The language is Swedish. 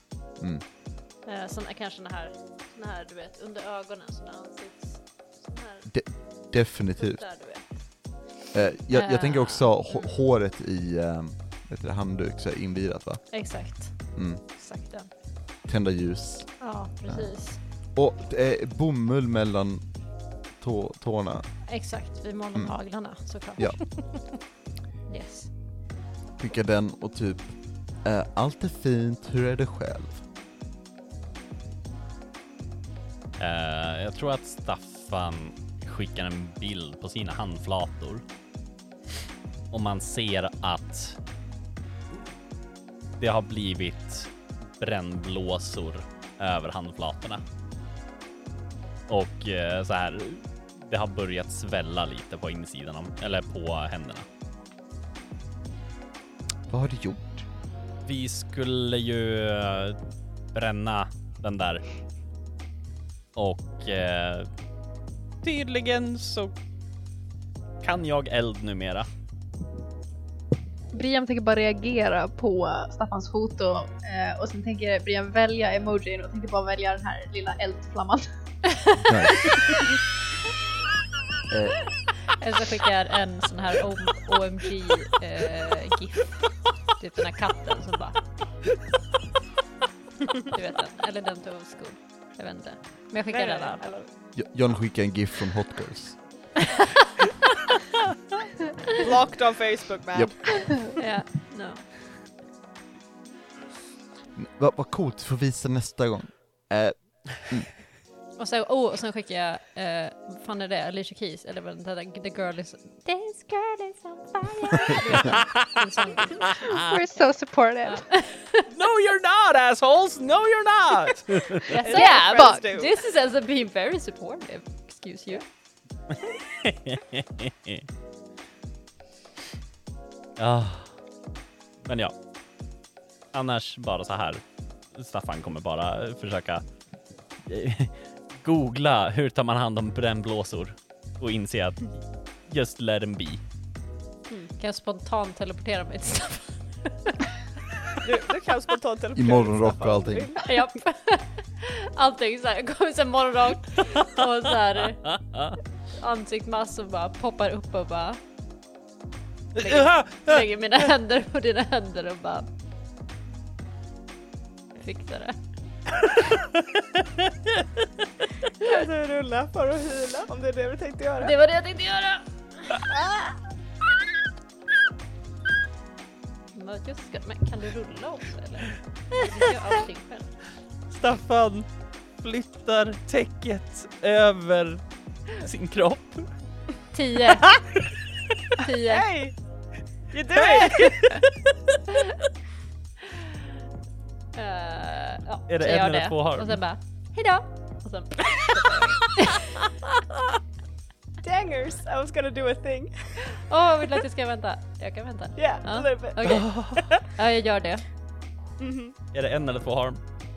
Mm. Uh, såna, kanske den här, såna här, du vet, under ögonen, såna ansikts... Här, Definitivt. där du vet. Eh, jag, jag Eh, tänker också mm. håret i eh, vet du, det, handduk, så invirat va? Exakt, Mm. exakt den. Tända ljus. Ja, precis. Och eh, bomull mellan tå, tårna. Exakt, vid om Mm. såklart. Ja. yes. Skicka den och typ, eh, allt är fint, hur är det själv? Eh, jag tror att Staffan skickar en bild på sina handflator. Och man ser att det har blivit brännblåsor över handflatorna. Och eh, så här, det har börjat svälla lite på insidan, om, eller på händerna. Vad har du gjort? Vi skulle ju eh, bränna den där. Och eh, tydligen så kan jag eld numera. Brian tänker bara reagera på Staffans foto eh, och sen tänker Brian välja emojin och tänker bara välja den här lilla eldflamman. Eh, Eller så skickar jag en sån här OMG-gif. typ den här katten som bara... Du vet den, eller den till old school. Jag vet inte. Men jag skickar den. Jo- John skickar en GIF från Hot Girls. Blocked on Facebook man. Japp. Ja, no. Vad vad coolt, får visa nästa gång. Eh, Och sen, oh, och sen skickar jag, eh, vad fan är det, Alicia Keys, eller vad den där, The Girl is... This girl is on fire. We're so supportive. No you're not assholes! No you're not! Yes, Yeah, but- am. This is as being very supportive. Excuse you. Ja. Men ja. Annars bara så här. Staffan kommer bara försöka googla hur tar man hand om brännblåsor och inse att just let them be. Kan jag spontant teleportera mig till Staffan? Du, du kan spontant teleportera I morgonrock och allting. Japp. Allting såhär, kommer sen morgonrock och såhär ansiktsmask och bara poppar upp och bara lägger, lägger mina händer på dina händer och bara fixar det. Kan du rulla för att hyla om det är det du tänkte göra? Det var det jag tänkte göra! Men just ska- Men kan du rulla också eller? Du gör allting själv. Staffan flyttar täcket över sin kropp. Tio. Tio. Hey! You do it! Uh, ja, Är det så en eller det. två harm? Och sen bara, hejdå! Och sen, Dangers, I was gonna do a thing. åh vill du att jag ska vänta? Jag kan vänta. Yeah, Ja. a little bit. Okej. Ja, jag gör det. Mhm. Är det en eller två harm?